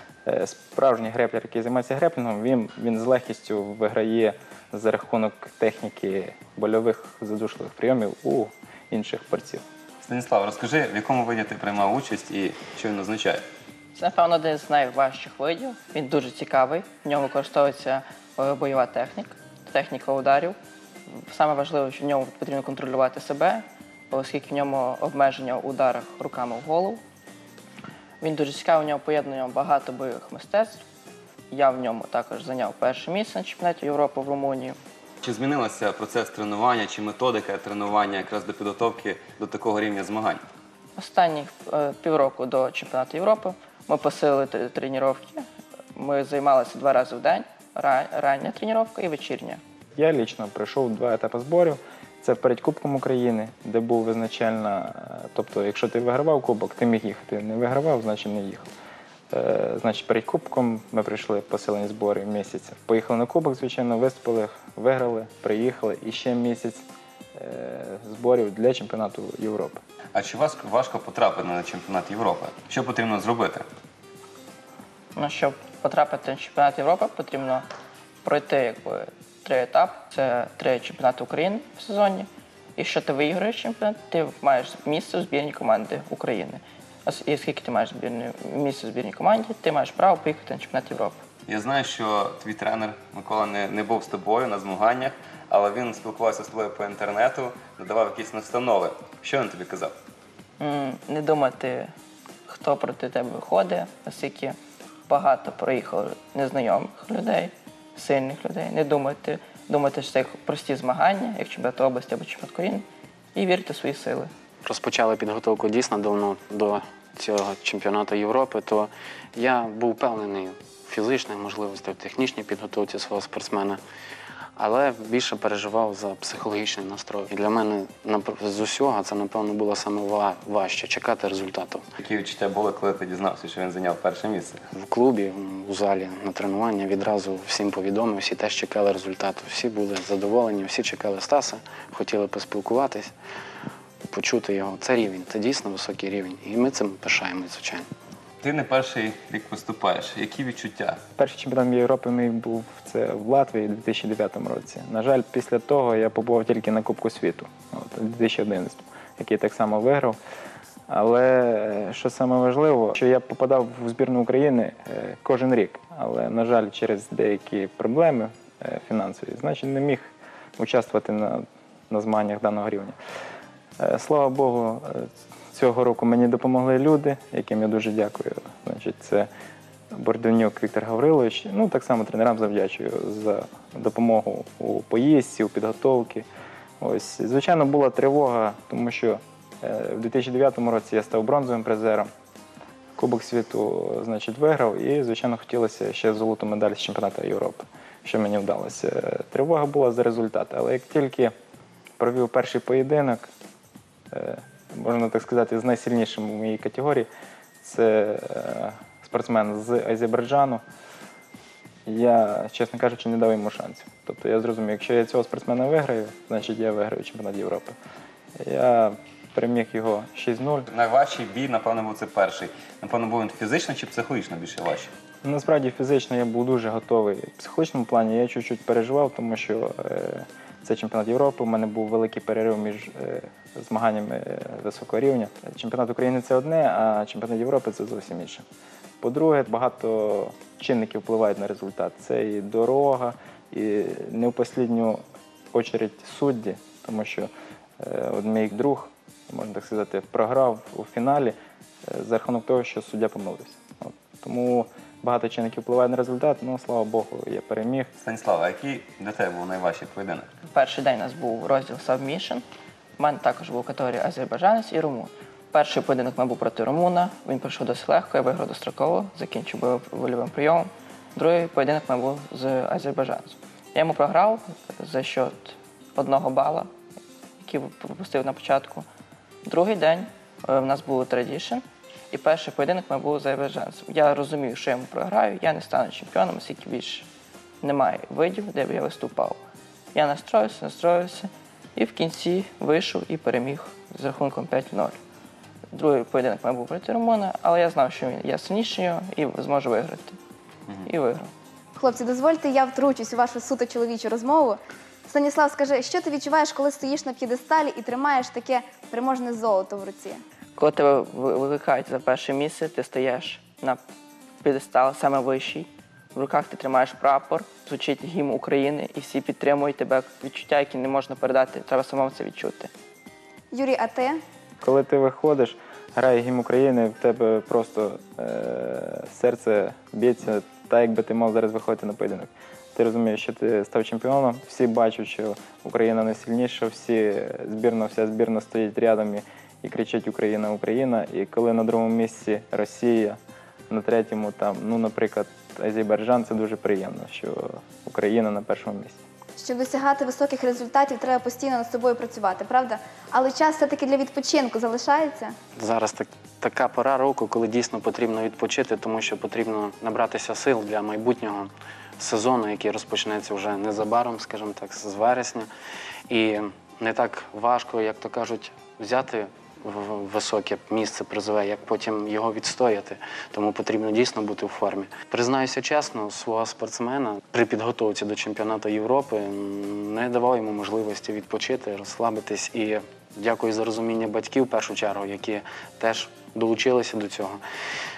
е, справжній греплер, який займається греплінгом, він, він з легкістю виграє за рахунок техніки больових задушливих прийомів у інших борців. Станіслав, розкажи, в якому виді ти приймав участь і що він означає? Це, напевно, один з найважчих видів. Він дуже цікавий. В ньому використовується е, бойова техніка, техніка ударів. Саме важливе, що в ньому потрібно контролювати себе, оскільки в ньому обмеження у ударах руками в голову. Він дуже цікавий, в ньому поєднання багато бойових мистецтв. Я в ньому також зайняв перше місце на чемпіонаті Європи в Румунії. Чи змінилося процес тренування чи методика тренування якраз до підготовки до такого рівня змагань? Останні е, півроку до чемпіонату Європи ми посилили тренування. Ми займалися два рази в день: ра- рання тренування і вечірня. Я лічно пройшов два етапи зборів. Це перед Кубком України, де був визначальна. е, Тобто, якщо ти вигравав кубок, ти міг їхати. Не вигравав, значить не їхав. Е, Значить, перед Кубком ми прийшли посилені збори місяць. Поїхали на Кубок, звичайно, виступили, виграли, приїхали і ще місяць е, зборів для чемпіонату Європи. А чи важко, важко потрапити на чемпіонат Європи? Що потрібно зробити? Ну, щоб потрапити на чемпіонат Європи, потрібно пройти якби, три етапи. Це три чемпіонати України в сезоні. І що ти виіграєш чемпіонат, ти маєш місце в збірній команди України. І оскільки ти маєш місце в збірній команді, ти маєш право поїхати на чемпіонат Європи. Я знаю, що твій тренер Микола не, не був з тобою на змаганнях, але він спілкувався з тобою по інтернету, надавав якісь настанови. Що він тобі казав? М, Не думати, хто проти тебе виходить, оскільки багато проїхало незнайомих людей, сильних людей. Не думати, думати, що це як прості змагання, як чемпіонат області або чемпіонат України, і вірити в свої сили. Розпочали підготовку дійсно давно до цього чемпіонату Європи, то я був впевнений фізичних можливостях, в технічній підготовці свого спортсмена. Але більше переживав за психологічний настрой. І для мене з усього це, напевно, було саме важче чекати результату. Які відчуття були, коли ти дізнався, що він зайняв перше місце? В клубі, у залі на тренування відразу всім повідомив, всі теж чекали результату. Всі були задоволені, всі чекали Стаса, хотіли поспілкуватись, почути його. Це рівень, це дійсно високий рівень. І ми цим пишаємось, звичайно. Ти не перший рік виступаєш. Які відчуття? Перший чемпіонат Європи мій був це в Латвії у 2009 році. На жаль, після того я побував тільки на Кубку світу, от, у 2011, який так само виграв. Але е, що саме важливо, що я попадав в збірну України е, кожен рік. Але, на жаль, через деякі проблеми е, фінансові, значить, не міг участвувати на, на змаганнях даного рівня. Слава Богу, цього року мені допомогли люди, яким я дуже дякую. Значить, це Бордонюк Віктор Гаврилович. Ну, так само тренерам завдячую за допомогу у поїздці, у підготовці. Ось, звичайно, була тривога, тому що е, в 2009 році я став бронзовим призером. Кубок світу, значить, виграв, і, звичайно, хотілося ще золоту медаль з чемпіонату Європи, що мені вдалося. Тривога була за результати, але як тільки провів перший поєдинок, е, можна так сказати, з найсильнішим у моїй категорії, це е, спортсмен з Азербайджану. Я, чесно кажучи, не дав йому шансів. Тобто я зрозумів, якщо я цього спортсмена виграю, значить я виграю чемпіонат Європи. Я переміг його 6-0. Найважчий бій, напевно, був це перший. Напевно, був він фізично чи психологічно більше важчий? Насправді фізично я був дуже готовий. В психологічному плані я чуть-чуть переживав, тому що е, це чемпіонат Європи. У мене був великий перерив між е, змаганнями е, високого рівня. Чемпіонат України це одне, а чемпіонат Європи це зовсім інше. По-друге, багато чинників впливають на результат. Це і дорога, і не в послідню очередь судді, тому що от мій друг, можна так сказати, програв у фіналі за рахунок того, що суддя помилився. Тому багато чинників впливають на результат, ну слава Богу, я переміг. Станіслав, а який для тебе був найважчий поєдинок? Перший день у нас був розділ Submission. У мене також був категорія азербайджанець і румун. Перший поєдинок ми був проти румуна. Він пройшов досить легко, я виграв достроково, закінчив вольовим прийомом. Другий поєдинок ми був з азербайджанцем. Я йому програв за счет одного бала, який пропустив на початку. Другий день е, в нас був традішн, і перший поєдинок ми був з азербайджанцем. Я розумів, що я йому програю, я не стану чемпіоном, оскільки більше немає видів, де б я виступав. Я настроївся, настроївся і в кінці вийшов і переміг з рахунком 5-0. Другий поєдинок мене був проти Румуна, але я знав, що він- я сильніший його і зможу виграти. І виграв. Хлопці, дозвольте, я втручусь у вашу суто чоловічу розмову. Станіслав, скажи, що ти відчуваєш, коли стоїш на п'єдесталі і тримаєш таке переможне золото в руці? Коли тебе ви- викликають за перше місце, ти стоїш на підестал саме вищий. В руках ти тримаєш прапор, звучить гімн України, і всі підтримують тебе. Відчуття, які не можна передати, треба самому це відчути. Юрій, а ти? Коли ти виходиш, грає гімн України, в тебе просто е- серце б'ється так, якби ти мав зараз виходити на поєдинок. Ти розумієш, що ти став чемпіоном, всі бачать, що Україна найсильніша, всі збірна, вся збірна стоїть рядом і, і кричать Україна, Україна. І коли на другому місці Росія, на третьому там, ну, наприклад, Азербайджан, це дуже приємно, що Україна на першому місці. Щоб досягати високих результатів, треба постійно над собою працювати, правда? Але час все-таки для відпочинку залишається. Зараз так, така пора року, коли дійсно потрібно відпочити, тому що потрібно набратися сил для майбутнього сезону, який розпочнеться вже незабаром, скажімо так, з вересня. І не так важко, як то кажуть, взяти високе місце призове, як потім його відстояти. Тому потрібно дійсно бути у формі. Признаюся чесно, свого спортсмена при підготовці до чемпіонату Європи не давав йому можливості відпочити, розслабитись. І дякую за розуміння батьків в першу чергу, які теж долучилися до цього.